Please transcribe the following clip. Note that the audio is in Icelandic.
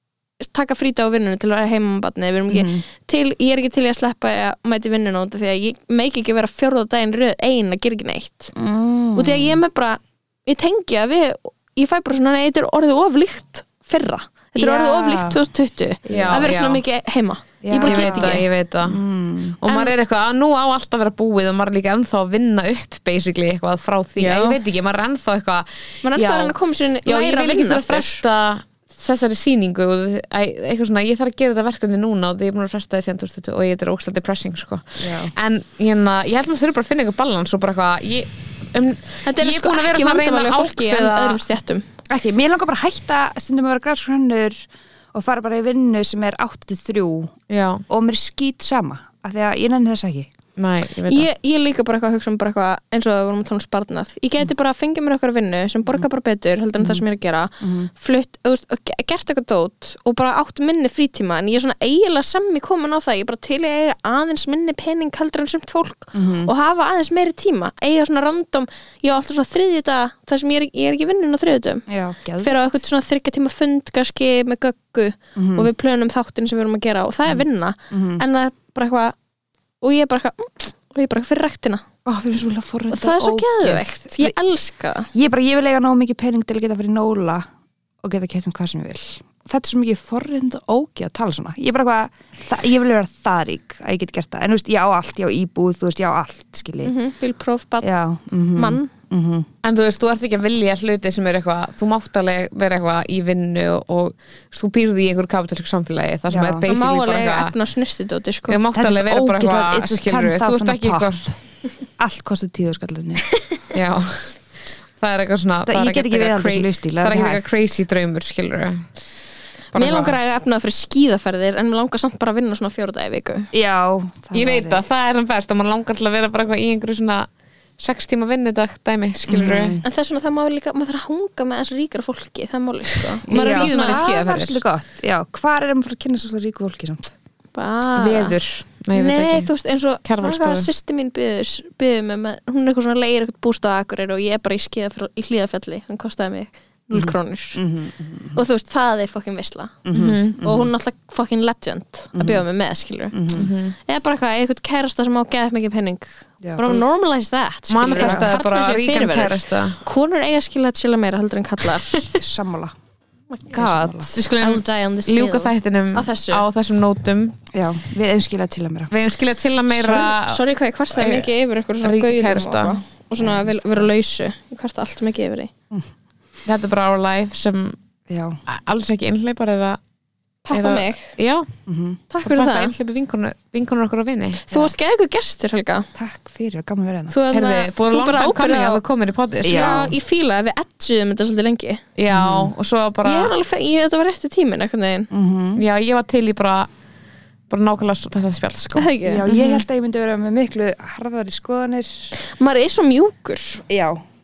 taka fríta á vinnunni til að vera heimabatni við erum ekki Mhm. Mhm. til, ég er ekki til í að sleppa því að mæti vinnunni út af því að ég meik ekki vera fjórða daginn röð ein að gera ekki neitt Mm. út af því að ég er með bara ég tengi að við, ég fæ bara svona nei, þetta er orðið oflíkt fyrra þetta er Já. orðið oflíkt 2020 Já, að vera já. svona mikið heima Já. ég ég bara veit get það, ekki ég veit það Mm. og maður er eitthvað að nú á allt að vera búið og maður er líka ennþá að vinna upp basically eitthvað frá því, Já. ég veit ekki, maður er ennþá eitthvað maður er Já. ennþá að koma sér Já, ég læra vil að ekki vinna þarf að aftur fresta þessari sýningu og þi- æ, eitthvað svona, ég þarf að gera þetta verkefni núna og því ég er búin að fresta þessi endur stuttu og ég þetta er ógstlega depressing sko. en hérna, ég held maður þurfi bara að finna eitthvað balans og bara eitthvað ég, um, þetta er ég sko búin að vera ekki svona að reyna vandamáli að fólki en ákveða- öðrum stjættum ekki, mér langar bara að hætta stundum að vera græskrönnur og fara bara í vinnu sem er 8-3 og já, mér skýt sama af því að ég nenni þess ekki næ, ég veit ég, ég líka bara eitthvað að hugsa um bara eitthvað eins og það vorum að tala um sparnað ég geti Mm. bara að fengja mér eitthvað vinnu sem borga bara betur heldur en það sem ég er að gera Mm. flutt, þú veist, og ge- gert eitthvað dót og bara átt minni frítíma en ég er svona eiginlega semmi komin á það ég er bara til í að eiga aðeins minni pening heldur en sumt fólk Mhm. og hafa aðeins meiri tíma eiga svona random, ég á alltaf svona þriðjudag þar sem ég er, ég er ekki vinnun á þriðjudagum Já, geð fyrir á eitthvað svona þryggja tíma fund kannski með göggu Mhm. og við plönum þáttin sem við erum að gera og það er vinna en það er bara eitthvað og ég er bara eitthvað mm, og ég er bara eitthvað fyrir rektina Ó, við erum svolítið að forrita og það er svo geðveikt, ég elska það Ég bara, ég vil eiga nóg mikið pening til að geta fyrir nóla og geta kætt um hvað sem ég vil Þetta er svo mikið forrind og ógeð að tala svona Ég bara hvað, það, ég vil vera það rík að ég get gert það, en þú veist, ég á allt, ég á íbúð þú veist, ég á allt, skilji Mhm. mm -hmm. bílpróf, barn, Já, mhm, mm. mann mhm, En þú veist, þú ert ekki að vilja hluti sem er eitthvað, þú mátt alveg vera eitthvað í vinnu og, og þú býrði í einhver kapitalík samfélagi, það sem Já. er það má basically bara alveg eitthvað efna snustidóti sko. Ég mátt Þetta er alveg vera bara ógeðlega- it's eitthvað, just skilur þú 10,000 ert ekki eitthvað, allt kostar tíðu skallunni já, það er eitthvað svona, Það- ég er ekkert get ekki viðhaldið cra- þessum lífstíl, það er það er ekki ekki eitthvað crazy draumur, skilur mér langar að eiga efna fyrir skíðaferðir en mér langar samt bara að vinna svona fjóra daga í viku Já, Ég veit að það er sem best og maður langar alltaf að vera bara eitthvað í einhverju svona sex tíma vinnudag dæmi, skilur en þess vegna það má líka, maður þarf að hanga með þess ríkara fólki, það er máli sko. Maður er Já, líður manni það var skíðaferðir. svolítið gott já, hvar er maður að kynna svo ríku fólki samt Bara- Veður, nei, Nei, ég veit ekki. þú veist, eins og Kjarvalsstofu. hvað sýsti mín byður, byður mig með, hún er eitthvað svona leir eitthvað búst á Akureyri og ég er bara í, skíðafjall- í hlíðafelli, hann kostaði mig 0 Mhm. krónur og þú veist, það er fokkin visla Mhm, og hún er alltaf fokkin legend að bjóða mig með, skilur Mhm. eða bara eitthvað, eitthvað kærasta sem á geðið mikið penning Já, bara bara- normalize that, skilur Manifesta er bara ríkan kærasta. konur eiga skilja að chilla meira heldur en kallar sammála god, Við skulum I'll die on this ljúka hill. þættinum Á þessu. á þessum nótum já, við einskilja til að mér við hefum skiljað til að meira Sorry- Sorry hvað ég kvartaði mikið yfir eitthvað svona Ríki gauðum og, kærasta. Mm. eitthvað. og svona að vil- vera lausu Ég kvartaði allt of mikið yfir því þetta er bara our life sem já, alls ekki einhleipar er að Peppa Eða- mig, já, takk fyrir bara það einhleipi vinkonur, vinkonur okkur og vini Þú varst geðið gestur Helga takk fyrir, gaman að vera hérna Þú, þarna- Herði, búið þú langt bara að koma ábyrða að þú komir í poddis Já, já, ég fíla að við edjuðum þetta svolítið lengi og svo bara Mm. Mm. Ég er alveg, fe- ég, þetta var rétti tíminn einhvern veginn já, ég var til í bara bara nákvæmlega svo þetta spjall sko. Það ekki? já, ég held að ég myndi vera með miklu harðari skoðanir Maður er svo mjúkur já,